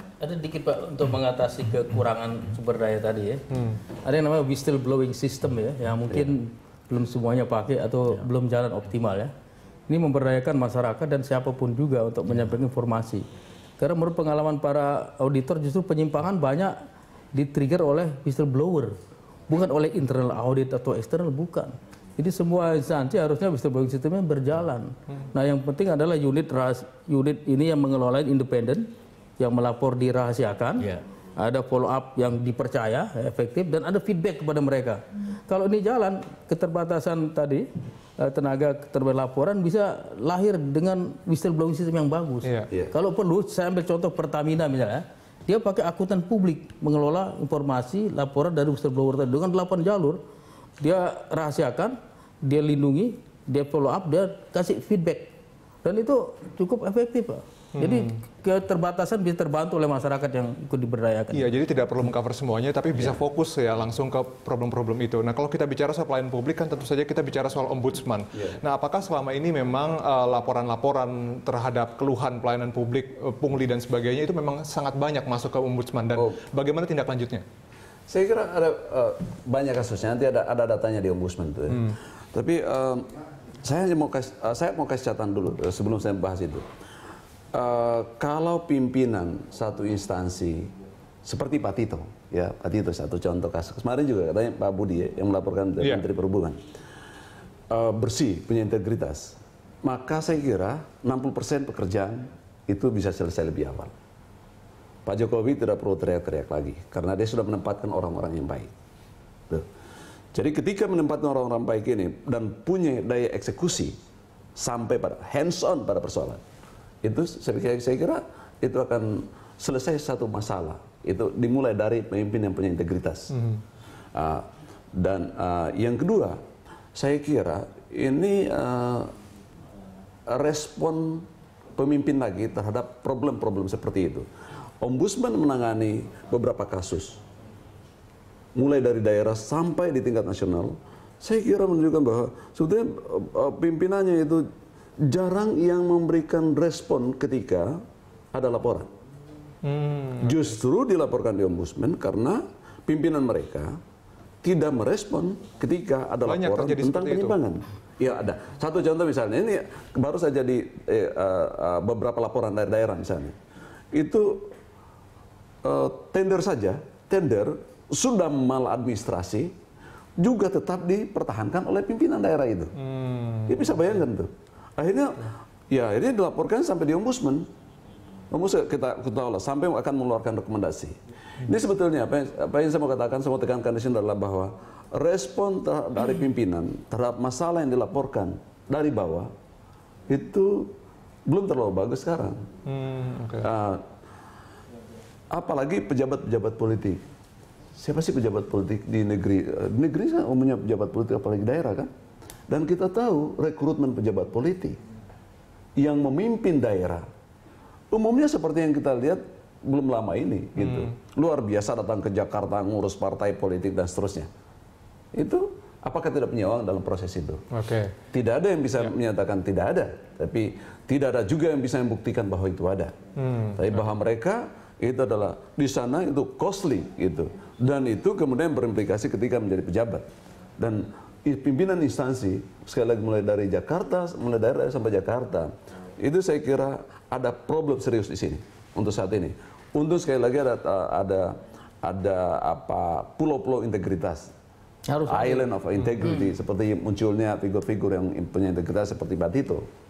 Ada dikit Pak untuk mengatasi kekurangan sumber daya tadi ya. Ada yang namanya whistleblowing system ya, yang mungkin belum semuanya pakai atau belum jalan optimal ya. Ini memberdayakan masyarakat dan siapa pun juga untuk menyampaikan informasi. Karena menurut pengalaman para auditor justru penyimpangan banyak di-trigger oleh whistleblower, bukan oleh internal audit atau eksternal bukan. Jadi semua instansi harusnya whistleblowing sistemnya berjalan. Nah yang penting adalah unit rahas- unit ini yang mengelola independen, yang melapor dirahasiakan, Iya. Ada follow up yang dipercaya, efektif, dan ada feedback kepada mereka. Kalau ini jalan, keterbatasan tadi eh, tenaga keterbatasan laporan bisa lahir dengan whistleblower system yang bagus. Iya. Iya. Kalau perlu, saya ambil contoh Pertamina misalnya, dia pakai akuntan publik mengelola informasi laporan dari whistleblower tadi dengan 8 jalur. Dia rahasiakan, dia lindungi, dia follow up, dia kasih feedback. Dan itu cukup efektif, Pak. Jadi keterbatasan bisa terbantu oleh masyarakat yang ikut diberdayakan. Iya, jadi tidak perlu mengcover semuanya, tapi bisa fokus ya langsung ke problem-problem itu. Nah, kalau kita bicara soal pelayanan publik kan tentu saja kita bicara soal ombudsman. Nah, apakah selama ini memang eh, laporan-laporan terhadap keluhan pelayanan publik, eh, pungli dan sebagainya itu memang sangat banyak masuk ke ombudsman dan Oh. bagaimana tindak lanjutnya? Saya kira ada eh, banyak kasusnya. Nanti ada ada datanya di ombudsman itu. ya. Tapi eh, saya hanya mau kasih saya mau kasih catatan dulu sebelum saya bahas itu. Eh, kalau pimpinan satu instansi seperti Pak Tito, ya Pak Tito satu contoh kasus kemarin juga katanya Pak Budi ya, yang melaporkan dari Iya. Menteri Perhubungan eh, bersih punya integritas, maka saya kira 60% pekerjaan itu bisa selesai lebih awal. Pak Jokowi tidak perlu teriak-teriak lagi karena dia sudah menempatkan orang-orang yang baik. Tuh. Jadi ketika menempatkan orang-orang baik ini dan punya daya eksekusi sampai pada hands on pada persoalan, itu saya kira, saya kira itu akan selesai satu masalah. Itu dimulai dari pemimpin yang punya integritas. Ah, dan ah, yang kedua, saya kira ini ah, respon pemimpin lagi terhadap problem-problem seperti itu. Ombudsman menangani beberapa kasus, mulai dari daerah sampai di tingkat nasional. Saya kira menunjukkan bahwa sebetulnya eh, pimpinannya itu jarang yang memberikan respon ketika ada laporan. Justru dilaporkan di ombudsman karena pimpinan mereka tidak merespon ketika ada Banyak laporan tentang itu. penyimpangan. Ya ada. Satu contoh misalnya ini baru saja di eh, eh, eh, beberapa laporan dari daerah misalnya. Itu eh, tender saja, tender sudah maladministrasi juga tetap dipertahankan oleh pimpinan daerah itu. Dia bisa bayangkan tuh. Akhirnya ya ini dilaporkan sampai di ombudsman. Ombudsman kita ketahui lah sampai akan mengeluarkan rekomendasi. Ini sebetulnya apa yang, apa yang saya mau katakan, saya mau tekankan di sini adalah bahwa respon dari pimpinan terhadap masalah yang dilaporkan dari bawah itu belum terlalu bagus sekarang. Hmm, oke. Ah, apalagi pejabat-pejabat politik. Siapa sih pejabat politik di negeri? Di negeri kan umumnya pejabat politik apalagi daerah kan. Dan kita tahu rekrutmen pejabat politik yang memimpin daerah umumnya seperti yang kita lihat belum lama ini gitu. Luar biasa datang ke Jakarta ngurus partai politik dan seterusnya. Itu apakah tidak punya uang dalam proses itu? Oke. Tidak ada yang bisa menyatakan tidak ada, tapi tidak ada juga yang bisa membuktikan bahwa itu ada. Tapi bahwa mereka itu adalah di sana itu costly gitu, dan itu kemudian berimplikasi ketika menjadi pejabat. Dan pimpinan instansi sekali lagi mulai dari Jakarta, mulai daerah sampai Jakarta, itu saya kira ada problem serius di sini untuk saat ini. Untuk sekali lagi ada ada ada apa pulau-pulau integritas. Harus ada. island of integrity seperti munculnya figur-figur yang punya integritas seperti Pak Tito.